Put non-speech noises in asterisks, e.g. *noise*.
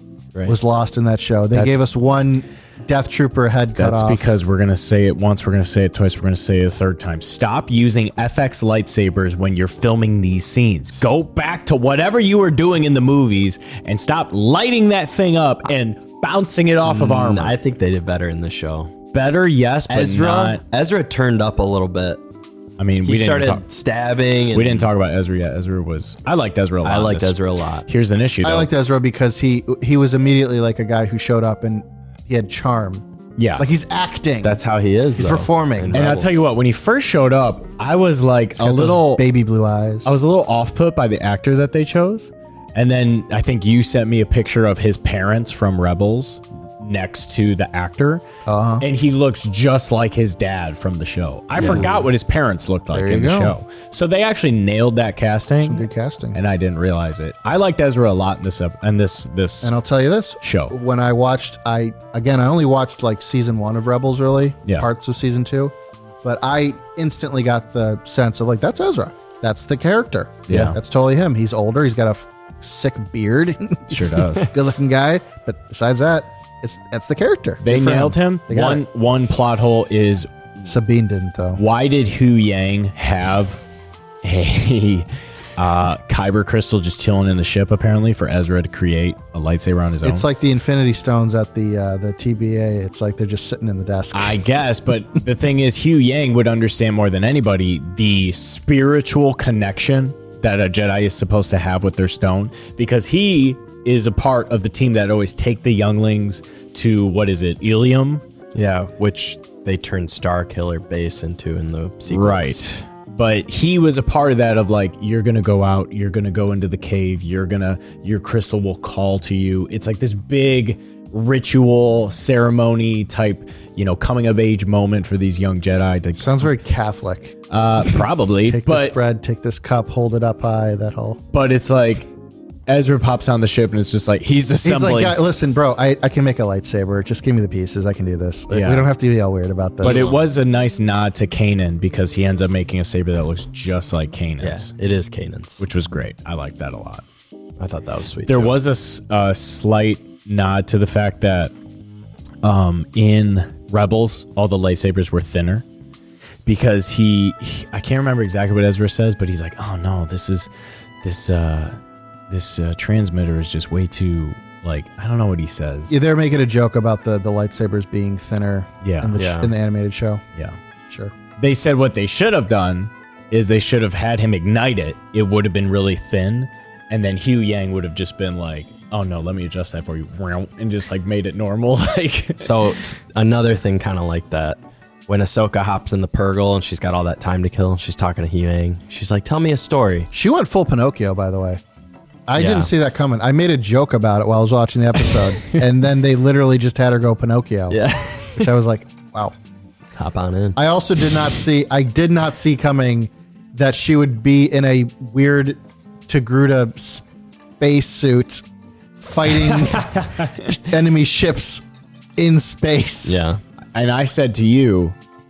Right. was lost in that show. They gave us one death trooper head cut That's off. because we're gonna say it once, we're gonna say it twice, we're gonna say it a third time. Stop using FX lightsabers when you're filming these scenes. Go back to whatever you were doing in the movies and stop lighting that thing up and bouncing it off of Mm, armor. I think they did better in this show. Better, yes, but Ezra not. Ezra turned up a little bit. I mean, He we didn't started talk. stabbing. And We didn't talk about Ezra yet. Ezra was. I liked Ezra a lot. I in liked this. Ezra a lot. Here's an issue. Though. I liked Ezra because he he was immediately like a guy who showed up and he had charm. Yeah. Like he's acting. That's how he is. He's though. performing. In And and I'll Rebels. tell you what. When he first showed up, I was like a Got those little. baby blue eyes. I was a little off put by the actor that they chose. And then I think you sent me a picture of his parents from Rebels next to the actor. Uh-huh. And he looks just like his dad from the show. I forgot what his parents looked like There in you go. the show. So they actually nailed that casting. good casting. And, and I didn't realize it. I liked Ezra a lot in this up and this this I'll tell you this: show. when I watched, I again, I only watched like season one of Rebels, really, Yeah. parts of season two, but I instantly got the sense of like that's Ezra, that's the character. Yeah. that's totally him. He's older. He's got a f- sick beard. *laughs* Sure does. good-looking guy. But besides that, it's that's the character. They Good for nailed him. They got One one plot hole is Sabine didn't though. why did Hu Yang have a *laughs* uh, kyber crystal just chilling in the ship apparently for Ezra to create a lightsaber on his It's own? like the Infinity Stones at the uh, the TBA. It's like they're just sitting in the desk. I guess, but the thing is, Hu Yang would understand more than anybody the spiritual connection that a Jedi is supposed to have with their stone because he is a part of the team that always take the younglings to what is it, Ilium? Yeah, which they turned Star Killer Base into in the sequels. Right. but he was a part of that of like you're gonna go out you're gonna go into the cave you're gonna your crystal will call to you it's like this big ritual ceremony type you know coming of age moment for these young jedi to Sounds very Catholic. uh probably Take but this bread, take this cup, hold it up high. That whole. but it's like ezra pops on the ship and it's just like he's He's assembling like, "Yeah, listen, bro, I, I can make a lightsaber. Just give me the pieces. I can do this. Like, Yeah. We don't have to be all weird about this. but it was a nice nod to Kanan because he ends up making a saber that looks just like Yeah, Kanan's, it is Canaan's. which was great. I liked that a lot. I thought that was sweet. There too. was a s- a, slight nod to the fact that um, in Rebels, all the lightsabers were thinner because he, he- I can't remember exactly what Ezra says, but he's like, "Oh no, this is this uh, this uh, transmitter is just way too like I don't know what he says." Yeah, they're making a joke about the, the lightsabers being thinner Yeah. in, the Yeah. in the animated show. yeah. Sure. they said what they should have done is they should have had him ignite it. It would have been really thin, and then Hugh Yang would have just been like, "Oh no, let me adjust that for you," and just like made it normal. *laughs* Like, So t- another thing kind of like that. When Ahsoka hops in the pergol and she's got all that time to kill, she's talking to He-Mang. She's like, "Tell me a story." She went full Pinocchio, by the way. I Yeah. didn't see that coming. I made a joke about it while I was watching the *laughs* episode, and then they literally just had her go Pinocchio. Yeah. which I was like, wow. *laughs* Hop on in. I also did not see. I did not see coming that she would be in a weird Togruta space suit fighting enemy ships in space. yeah. and I said to you,